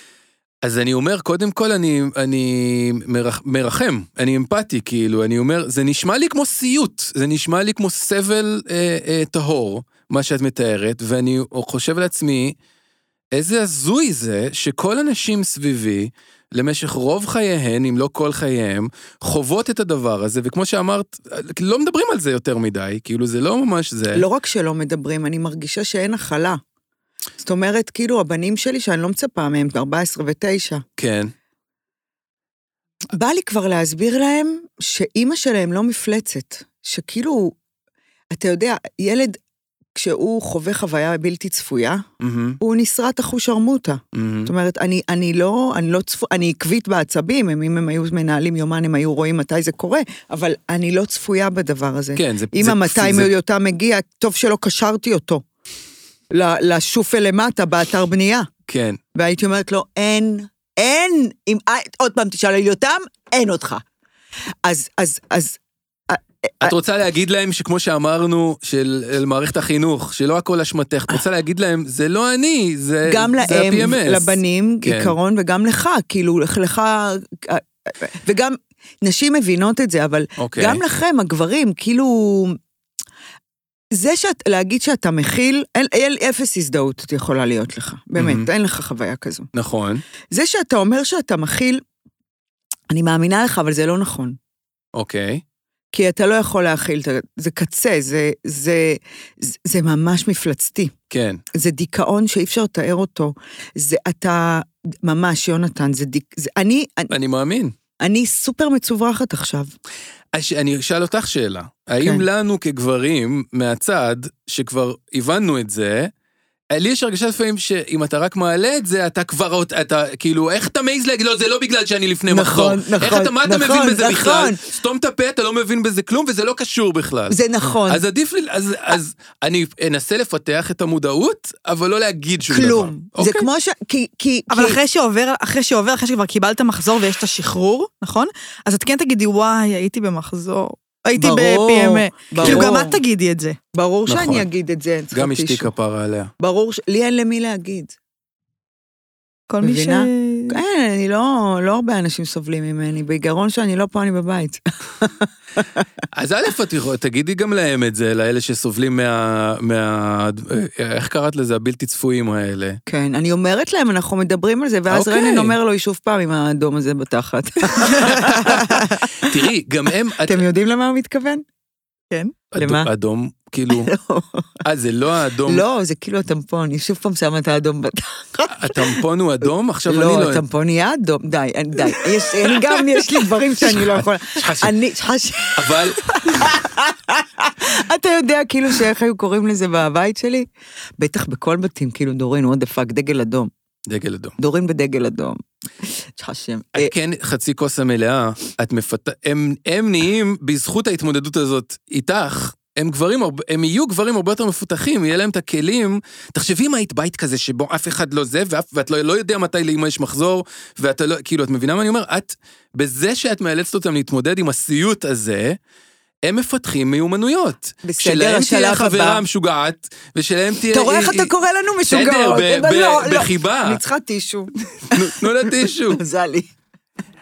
אז אני אומר, קודם כל אני, אני מרח, מרחם, אני אמפתי, כאילו, אני אומר, זה נשמע לי כמו סיוט, זה נשמע לי כמו סבל אה, אה, טהור, מה שאת מתארת, ואני חושב לעצמי, איזה הזוי זה שכל הנשים סביבי, למשך רוב חייהן, אם לא כל חייהם, חוות את הדבר הזה, וכמו שאמרת, לא מדברים על זה יותר מדי, כאילו, זה לא ממש זה. לא רק שלא מדברים, אני מרגישה שאין הכלה. זאת אומרת, כאילו, הבנים שלי, שאני לא מצפה מהם, 14 ו-9, כן. בא לי כבר להסביר להם שאימא שלהם לא מפלצת. שכאילו, אתה יודע, ילד, כשהוא חווה חוויה בלתי צפויה, מהמם, הוא נסרט אחושרמוטה. מהמם. זאת אומרת, אני, אני לא, אני לא צפו, אני עקבית בעצבים, הם, אם הם היו מנהלים יומן, הם היו רואים מתי זה קורה, אבל אני לא צפויה בדבר הזה. כן, זה... אם זה- המתי זה- מאותה מגיע, טוב שלא קשרתי אותו ל- לשופל למטה באתר בנייה. כן. והייתי אומרת לו, אין, אין, אם אה, עוד פעם תשאל לי אותם, אין אותך. אז, אז, אז, את רוצה להגיד להם שכמו שאמרנו, של אל מערכת החינוך, שלא הכל אשמתך, את רוצה להגיד להם, זה לא אני, זה גם זה להם, ה-PMS." לבנים, כן. כן. עיקרון, וגם לך, כאילו, לך- לך, אה, וגם, נשים מבינות את זה, אבל אוקיי. okay. גם לכם, הגברים, כאילו... זה שאת, להגיד שאתה מכיל, אין, אין, אפס הזדהות יכולה להיות לך. באמת, מהמם. mm-hmm. אין לך חוויה כזו. נכון, זה שאתה אומר שאתה מכיל, אני מאמינה לך, אבל זה לא נכון. אוקיי. כי אתה לא יכול להכיל, את ה- זה קצה, זה, זה, זה, זה ממש מפלצתי. כן, זה דיכאון שאי אפשר לתאר אותו. זה אתה, ממש, יונתן, זה דיק... זה, אני, אני, אני מאמין. אני סופר מצוברחת עכשיו. אז אני אשאל אותך שאלה. האם כן. לנו כגברים, מהצד, שכבר הבנו את זה, לי יש הרגשה לפעמים שאם אתה רק מעלה את זה, אתה כבר, עוד- אתה, כאילו, איך אתה מעז להגיד, לא, זה לא בגלל שאני לפני נכון, מחזור. איך נכון, אתה, מה אתה נכון, מבין בזה נכון. בכלל? סתום את הפה, אתה לא מבין בזה כלום, וזה לא קשור בכלל. זה נכון. אז עדיף לי, אז, אז אני אנסה לפתח את המודעות, אבל לא להגיד שום דבר. כלום. זה אוקיי. כמו ש... כי... כי אבל כי... אחרי שעובר, אחרי שעובר, אחרי שכבר קיבלת מחזור ויש את השחרור, נכון? אז את כן תגידי, וואי, הייתי במחזור. הייתי ברור, ב-PMA. כאילו, ברור. גם את תגידי את זה. ברור נכון. שאני אגיד את זה, אין צריך גם אשתי טישו. כפרה עליה. ברור ש... לי אין למי להגיד. כל מי ש... מבינה? Mm. כן, אני לא... לא הרבה אנשים סובלים ממני. בעיקרון שאני לא פה, אני בבית. אז א', את יכולה- תגידי גם להם את זה, לאלה שסובלים מה... מה... איך קראת לזה? הבלתי צפויים האלה. כן, אני אומרת להם, אנחנו מדברים על זה, ואז אוקיי. רנן אומר לו, היא שוב פעם עם האדום הזה בתחת. תראי, גם הם... את- אתם יודעים למה הוא מתכוון? אדום- למה? אדום, כאילו... לא. אה, זה לא האדום. לא, זה כאילו הטמפון, היא שוב פעם שמה את האדום בתחת. הטמפון הוא אדום? עכשיו אני לא, לא... הטמפון יהיה אדום, די, אין- די. יש- אני גם, יש לי דברים שאני לא יכולה. שחש- אני, שחש... אבל... אתה יודע כאילו שאיך היו קוראים לזה בבית שלי? בטח בכל בתים, כאילו דורין, what the fuck, דגל אדום. דגל אדום. דורין בדגל אדום. יש לך שם. אה, את כן חצי כוס המלאה, את מפת... הם, הם נהיים, בזכות ההתמודדות הזאת איתך, הם גברים, הרבה- הם יהיו גברים הרבה יותר מפותחים, יהיה להם את הכלים. תחשבי אם היית בית כזה שבו אף אחד לא זה, ואף, ואת לא, לא יודע מתי לאמא יש מחזור, ואתה לא, כאילו, את מבינה מה אני אומר? את, בזה שאת מאלצת אותם להתמודד עם הסיוט הזה, הם מפתחים מיומנויות. בסדר, שלהם תהיה השלב חברה הבא. משוגעת, ושלהם תהיה... אתה רואה איך היא- אתה קורא לנו אה, בסדר, משוגעות. ב- אבל ב- לא, לא. בחיבה. אני צריכה טישו, תנו- תנו לה טישו. מזל לי.